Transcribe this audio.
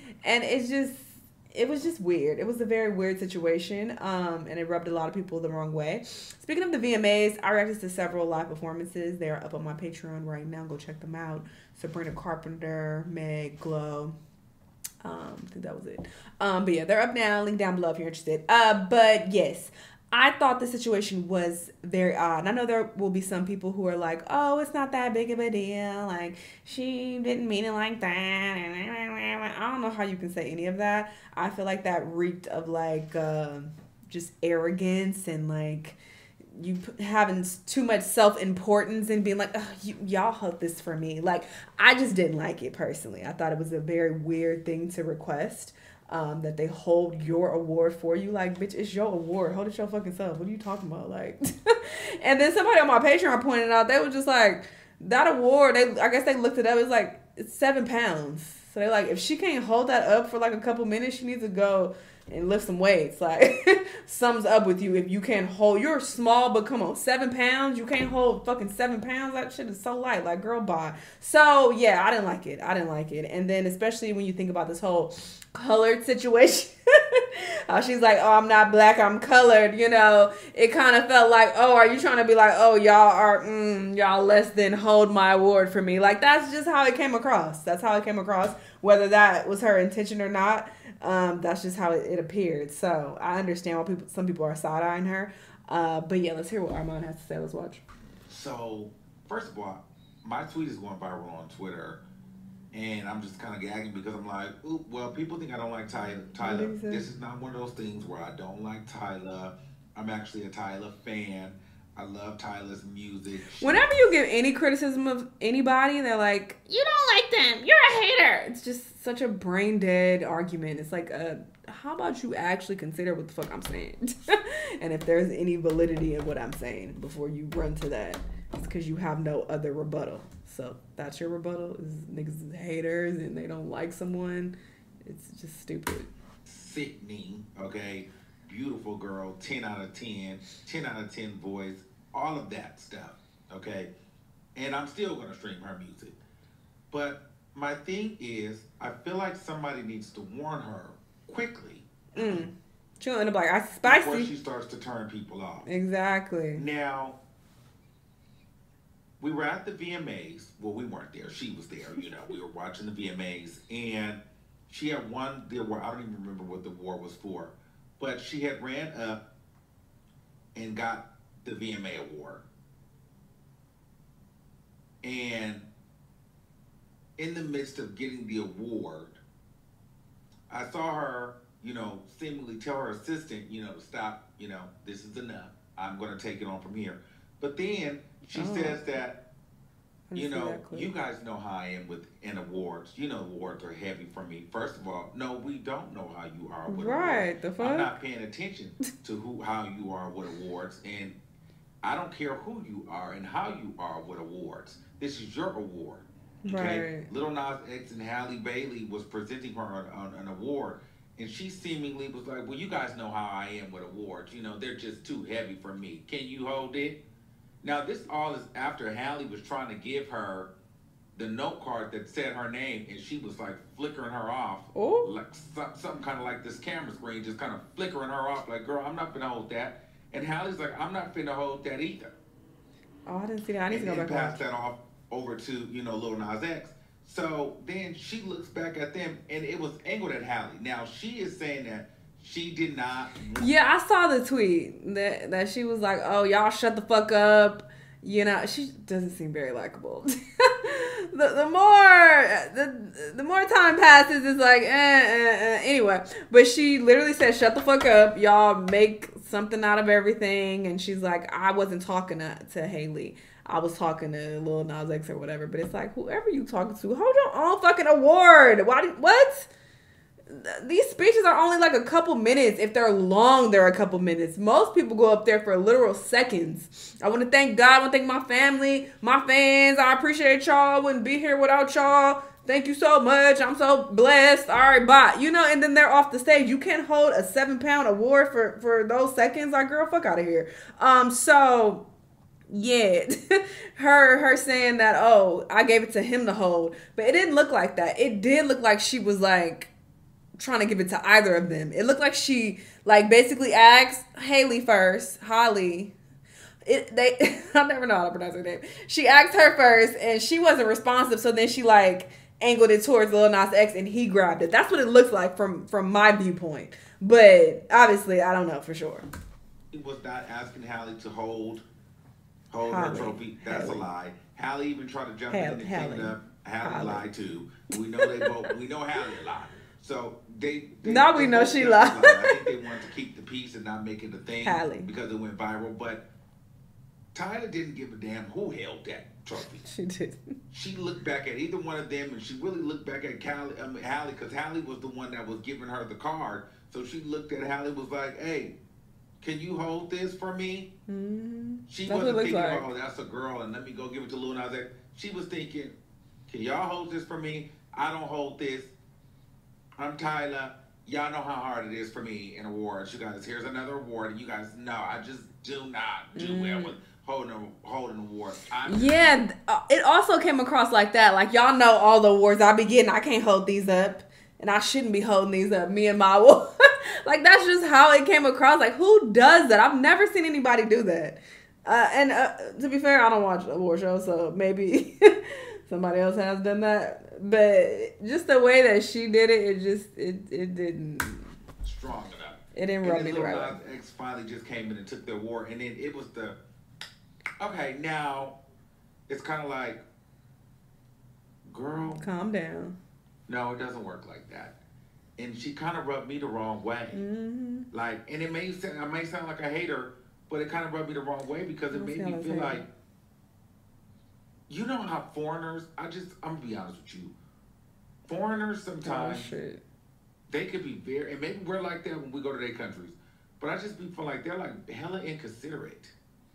And it's just it was just weird. It was a very weird situation, um, and it rubbed a lot of people the wrong way. Speaking of the VMAs, I reacted to several live performances. They are up on my Patreon right now. Go check them out. Sabrina Carpenter, Meg, Glow. Um, I think that was it. Um, but yeah, they're up now. Link down below if you're interested. Uh, but yes, I thought the situation was very odd. I know there will be some people who are like, oh, it's not that big of a deal. Like, she didn't mean it like that. I don't know how you can say any of that. I feel like that reeked of like uh, just arrogance and like you having too much self importance and being like, you, y'all hold this for me. Like, I just didn't like it personally. I thought it was a very weird thing to request um, that they hold your award for you. Like, bitch, it's your award. Hold it your fucking self. What are you talking about? Like, and then somebody on my Patreon pointed out they were just like that award. They I guess they looked it up. It's like it's seven pounds. So they're like, if she can't hold that up for like a couple minutes, she needs to go and lift some weights. Like, sums up with you if you can't hold. You're small, but come on, seven pounds. You can't hold fucking seven pounds. That shit is so light. Like, girl, bye. So yeah, I didn't like it. I didn't like it. And then especially when you think about this whole colored situation. How she's like, oh, I'm not black, I'm colored. You know, it kind of felt like, oh, are you trying to be like, oh, y'all are, mm, y'all less than hold my award for me? Like that's just how it came across. That's how it came across. Whether that was her intention or not, um, that's just how it, it, appeared. So I understand why people, some people are side eyeing her. Uh, but yeah, let's hear what Armand has to say. Let's watch. So first of all, my tweet is going viral on Twitter and I'm just kind of gagging because I'm like, Ooh, well, people think I don't like Tyler. Tyla, this is not one of those things where I don't like Tyla. I'm actually a Tyla fan. I love Tyla's music. Whenever you give any criticism of anybody, they're like, "You don't like them. You're a hater." It's just such a brain dead argument. It's like, uh, how about you actually consider what the fuck I'm saying, and if there's any validity in what I'm saying before you run to that, it's because you have no other rebuttal. So that's your rebuttal is niggas haters and they don't like someone. It's just stupid. Sickening, okay? Beautiful girl, 10 out of 10, 10 out of 10 voice, all of that stuff, okay? And I'm still gonna stream her music. But my thing is, I feel like somebody needs to warn her quickly. Mm. She'll end up like, I spicy. Before she starts to turn people off. Exactly. Now, we were at the VMAs. Well, we weren't there. She was there. You know, we were watching the VMAs, and she had won the award. I don't even remember what the award was for, but she had ran up and got the VMA award. And in the midst of getting the award, I saw her, you know, seemingly tell her assistant, you know, stop, you know, this is enough. I'm going to take it on from here. But then she oh. says that, you know, you guys know how I am with in awards. You know, awards are heavy for me. First of all, no, we don't know how you are with right, awards. The fuck? I'm not paying attention to who how you are with awards, and I don't care who you are and how you are with awards. This is your award. Okay, right. Lil Nas X and Halle Bailey was presenting her on, on an award, and she seemingly was like, "Well, you guys know how I am with awards. You know, they're just too heavy for me. Can you hold it?" Now, this all is after Halle was trying to give her the note card that said her name, and she was like flickering her off, Ooh. like something kind of like this camera screen, just kind of flickering her off, like, "Girl, I'm not gonna hold that." And Halle's like, "I'm not gonna hold that either." Oh, I didn't see that. I need and, to go back. Pass that off over to you know Lil Nas X. So then she looks back at them, and it was angled at Halle. Now she is saying that she did not. Yeah, I saw the tweet that that she was like, "Oh, y'all shut the fuck up." You know, she doesn't seem very likable. the the more the the more time passes, it's like, eh, eh, eh. anyway. But she literally said, "Shut the fuck up, y'all. Make something out of everything." And she's like, "I wasn't talking to, to Halle." I was talking to Lil Nas X or whatever, but it's like whoever you talking to, hold your own fucking award. Why? What? These speeches are only like a couple minutes. If they're long, they're a couple minutes. Most people go up there for literal seconds. I want to thank God. I want to thank my family, my fans. I appreciate y'all. Wouldn't be here without y'all. Thank you so much. I'm so blessed. All right, bye. You know, and then they're off the stage. You can't hold a seven pound award for for those seconds. Like, girl, fuck out of here. Um, so yeah her her saying that oh i gave it to him to hold but it didn't look like that it did look like she was like trying to give it to either of them it looked like she like basically asked haley first holly it they i never know how to pronounce her name she asked her first and she wasn't responsive so then she like angled it towards Lil Nas X and he grabbed it. That's what it looks like from from my viewpoint. But obviously, I don't know for sure. He was not asking Halle to hold hold her trophy. That's a lie. Halle even tried to jump in and clean it up. Halle lied too. We know they both. we know Halle lied. So they, they now we know she lied. I think they wanted to keep the peace and not make it a thing Halle. because it went viral. But Tyla didn't give a damn who held that trophy. She did. She looked back at either one of them, and she really looked back at Callie, I mean, Halle, because Halle was the one that was giving her the card. So she looked at Halle, was like, "Hey, can you hold this for me?" Mm-hmm. She that's wasn't thinking, like. "Oh, that's a girl," and let me go give it to Lil Nas X. She was thinking, "Can y'all hold this for me? I don't hold this. I'm Tyla. Y'all know how hard it is for me in awards. You guys, here's another award, and you guys know I just do not do mm. well with." holding a, holding award. yeah, uh, it also came across like that. Like y'all know all the awards I be getting. I can't hold these up, and I shouldn't be holding these up. Me and my award. like that's just how it came across. Like who does that? I've never seen anybody do that. Uh, and uh, to be fair, I don't watch award shows, so maybe somebody else has done that. But just the way that she did it, it just it it didn't strong enough. It didn't rub me the right way. X finally just came in and took the award, and then it was the Okay, now it's kind of like, girl, calm down. No, it doesn't work like that. And she kind of rubbed me the wrong way. Mm-hmm. Like, and it may sound, I may sound like a hater, but it kind of rubbed me the wrong way because it made me feel like, you know how foreigners. I just, I'm gonna be honest with you. Foreigners sometimes oh, they could be very, and maybe we're like that when we go to their countries. But I just be feel like they're like hella inconsiderate.